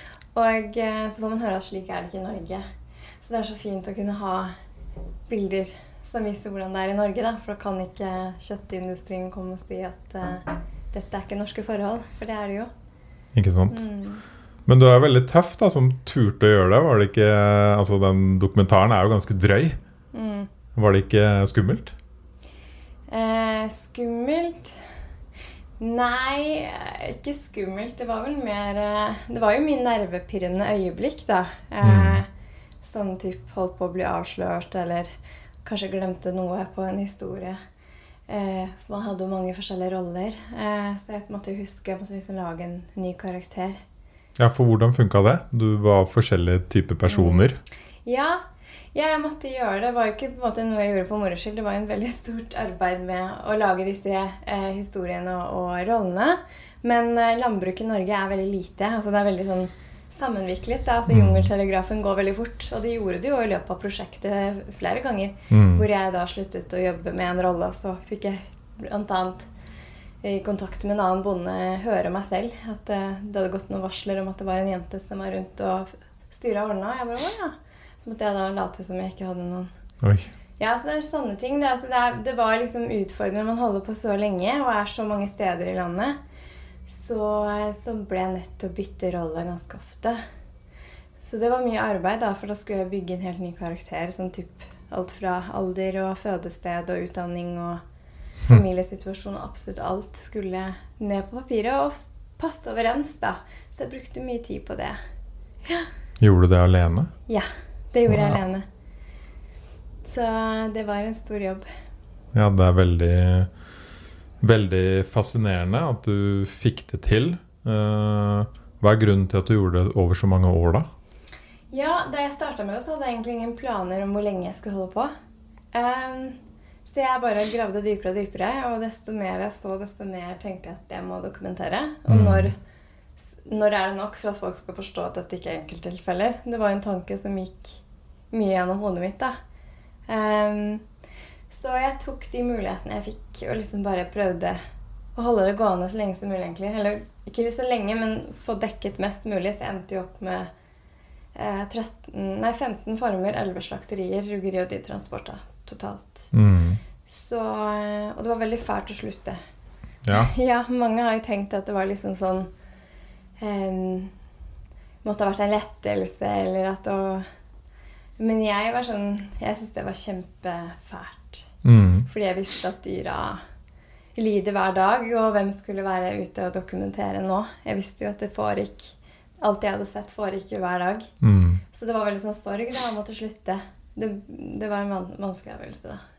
og eh, så får man høre at slik er det ikke i Norge. Så det er så fint å kunne ha bilder som viser hvordan det er i Norge, da. For da kan ikke kjøttindustrien komme og si at uh, dette er ikke norske forhold, for det er det jo. Ikke sant? Mm. Men du er veldig tøff da, som turte å gjøre det. Var det ikke, altså Den dokumentaren er jo ganske drøy. Mm. Var det ikke skummelt? Eh, skummelt? Nei, eh, ikke skummelt. Det var vel mer eh, Det var jo mye nervepirrende øyeblikk, da. Mm. Sånn type holdt på å bli avslørt, eller kanskje glemte noe på en historie. Eh, man hadde jo mange forskjellige roller, eh, så jeg måtte huske Jeg måtte liksom lage en ny karakter. Ja, for hvordan funka det? Du var forskjellige typer personer. Ja, ja, jeg måtte gjøre det. Det var jo ikke på en måte noe jeg gjorde for moro skyld. Det var jo en veldig stort arbeid med å lage disse eh, historiene og, og rollene. Men eh, landbruket i Norge er veldig lite. Altså, det er veldig sånn sammenviklet. Da. Altså, Mm. Jungeltelegrafen går veldig fort. Og de gjorde det jo i løpet av prosjektet flere ganger. Mm. Hvor jeg da sluttet å jobbe med en rolle, og så fikk jeg bl.a. i kontakt med en annen bonde høre meg selv at eh, det hadde gått noen varsler om at det var en jente som var rundt og styra ordna. Og jeg bare å ja. Så måtte jeg da late som jeg ikke hadde noen Oi. Ja, så det er sånne ting. Det, altså, det, er, det var liksom utfordrende man holder på så lenge og er så mange steder i landet. Så, så ble jeg nødt til å bytte rolle ganske ofte. Så det var mye arbeid, da, for da skulle jeg bygge en helt ny karakter. Sånn typ alt fra alder og fødested og utdanning og familiesituasjon og absolutt alt skulle ned på papiret og passe overens, da. Så jeg brukte mye tid på det. Gjorde du det alene? Det gjorde jeg ja. alene. Så det var en stor jobb. Ja, det er veldig Veldig fascinerende at du fikk det til. Eh, hva er grunnen til at du gjorde det over så mange år, da? Ja, da jeg starta med det, så hadde jeg egentlig ingen planer om hvor lenge jeg skulle holde på. Um, så jeg bare gravde dypere og dypere, og desto mer jeg så, desto mer tenkte jeg at jeg må dokumentere. Og Mm. når, når er det nok for at folk skal forstå at dette ikke er enkelttilfeller? Det var jo en tanke som gikk mye gjennom hodet mitt, da. Um, så jeg tok de mulighetene jeg fikk, og liksom bare prøvde å holde det gående så lenge som mulig, egentlig. Eller ikke så lenge, men få dekket mest mulig. Så jeg endte jo opp med eh, 13, nei, 15 former, 11 slakterier, ruggeri og dyrtransport. Totalt Mm. Så, eh, og det var veldig fælt å slutte. Ja. Ja, mange har jo tenkt at det var liksom sånn eh, Måtte ha vært en lettelse, eller at å Men jeg var sånn Jeg syntes det var kjempefælt. Mm. Fordi jeg visste at dyra lider hver dag, og hvem skulle være ute og dokumentere nå? Jeg visste jo at det foregikk Alt jeg hadde sett, foregikk jo hver dag. Mm. Så det var veldig sånn sorg da å måtte slutte. Det, det var en vanskelig avgjørelse, da.